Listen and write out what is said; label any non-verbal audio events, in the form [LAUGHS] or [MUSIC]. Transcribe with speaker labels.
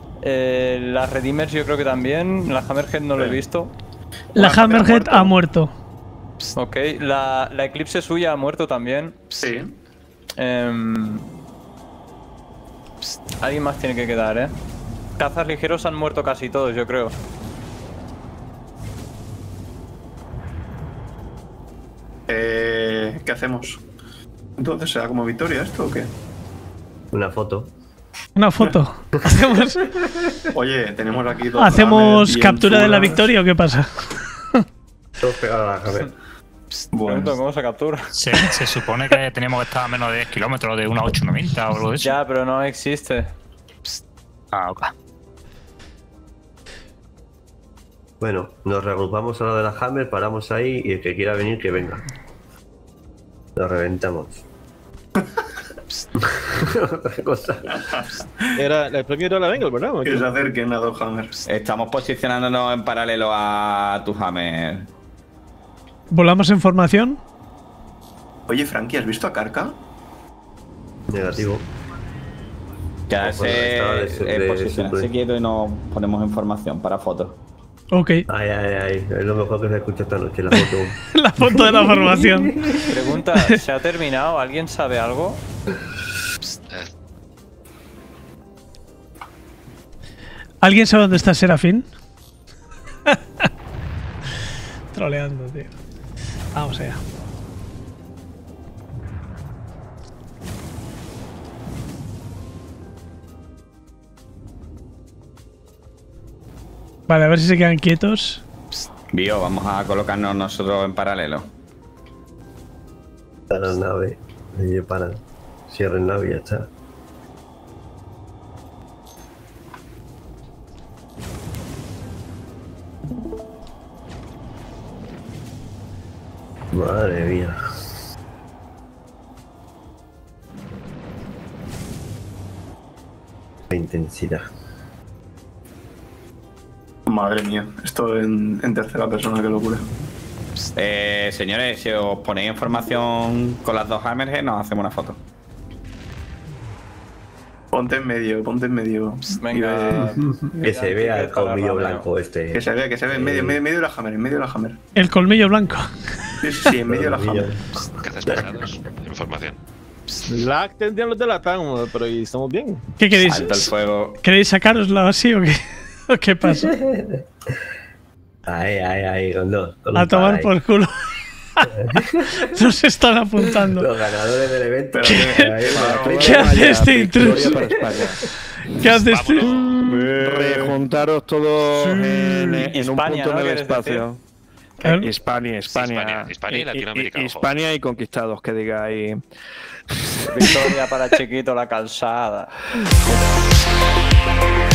Speaker 1: Eh, las Redeemers yo creo que también. La Hammerhead no lo he visto.
Speaker 2: La
Speaker 3: Una
Speaker 2: Hammerhead
Speaker 3: muerto.
Speaker 2: ha muerto.
Speaker 1: Ok, la, la Eclipse suya ha muerto también.
Speaker 3: sí.
Speaker 1: Em, alguien más tiene que quedar, ¿eh? Cazas ligeros han muerto casi todos, yo creo.
Speaker 3: Eh, ¿Qué hacemos? Entonces, ¿será como victoria esto o qué?
Speaker 4: Una foto.
Speaker 2: Una foto. [LAUGHS] Hacemos,
Speaker 3: Oye, tenemos aquí dos
Speaker 2: ¿hacemos captura de la victoria o qué pasa?
Speaker 4: Todos pegados a la cámara.
Speaker 3: Bueno,
Speaker 1: ¿cómo se captura?
Speaker 5: Se, se supone que teníamos que estar a menos de 10 kilómetros de una 890 o algo de eso.
Speaker 1: Ya, pero no existe.
Speaker 5: Ah, ok.
Speaker 4: Bueno, nos reagrupamos a lo de la Hammer, paramos ahí y el que quiera venir, que venga. Lo reventamos. Otra [LAUGHS] cosa.
Speaker 6: Era, el premio era la Bengal, ¿verdad?
Speaker 3: que se acerquen a dos Hammers.
Speaker 7: Estamos posicionándonos en paralelo a tu Hammer.
Speaker 2: ¿Volamos en formación?
Speaker 3: Oye, Frankie, ¿has visto a Karka?
Speaker 4: Negativo.
Speaker 7: Ya se eh, posicionarse quieto y nos ponemos en formación para fotos.
Speaker 2: Ok.
Speaker 4: Ay, ay, ay. Es lo mejor que se escucha esta noche, la foto. [LAUGHS]
Speaker 2: la foto de la formación.
Speaker 1: Pregunta, ¿se ha terminado? ¿Alguien sabe algo?
Speaker 2: ¿Alguien sabe dónde está Serafín? [LAUGHS] Troleando, tío. Vamos allá. Vale, a ver si se quedan quietos.
Speaker 7: Bio, vamos a colocarnos nosotros en paralelo.
Speaker 4: Para la nave. Paran. Cierren nave y ya está. Madre mía. La intensidad.
Speaker 3: Madre mía, esto en, en tercera persona, qué locura.
Speaker 7: Eh, señores, si os ponéis en formación con las dos Hammerhead, nos hacemos una foto.
Speaker 3: Ponte en medio, ponte en medio.
Speaker 1: Venga. [LAUGHS]
Speaker 4: Que se vea el colmillo blanco este.
Speaker 3: Que se vea, que se vea en medio, en medio, en medio de la Hammer, en medio de la Hammer.
Speaker 2: El colmillo blanco.
Speaker 3: Sí, en medio de la. Hammer.
Speaker 8: Cazas pesados. Información.
Speaker 6: Lag tendrían los de la TAM, pero ahí estamos bien.
Speaker 2: ¿Qué queréis?
Speaker 7: Alto el fuego.
Speaker 2: ¿Queréis sacaroslo así o qué? ¿O [LAUGHS] qué pasa?
Speaker 4: Ahí, ahí, ahí, con dos. con
Speaker 2: A tomar
Speaker 4: par
Speaker 2: por
Speaker 4: ahí.
Speaker 2: culo. [LAUGHS] Nos están apuntando.
Speaker 4: Los ganadores del evento.
Speaker 2: ¿Qué-
Speaker 4: para [LAUGHS]
Speaker 2: ¿Qué hace este intruso?
Speaker 9: España.
Speaker 2: ¿Qué hace este?
Speaker 9: Rejuntaros todos en, en
Speaker 1: Hispania,
Speaker 9: un punto
Speaker 1: ¿no?
Speaker 9: en el
Speaker 1: ¿Quieres
Speaker 9: espacio. Eh, Hispania, Hispania.
Speaker 8: Hispania, Hispania y Latinoamérica, ojo.
Speaker 9: Hispania y conquistados, que diga ahí.
Speaker 1: Victoria para Chiquito la calzada.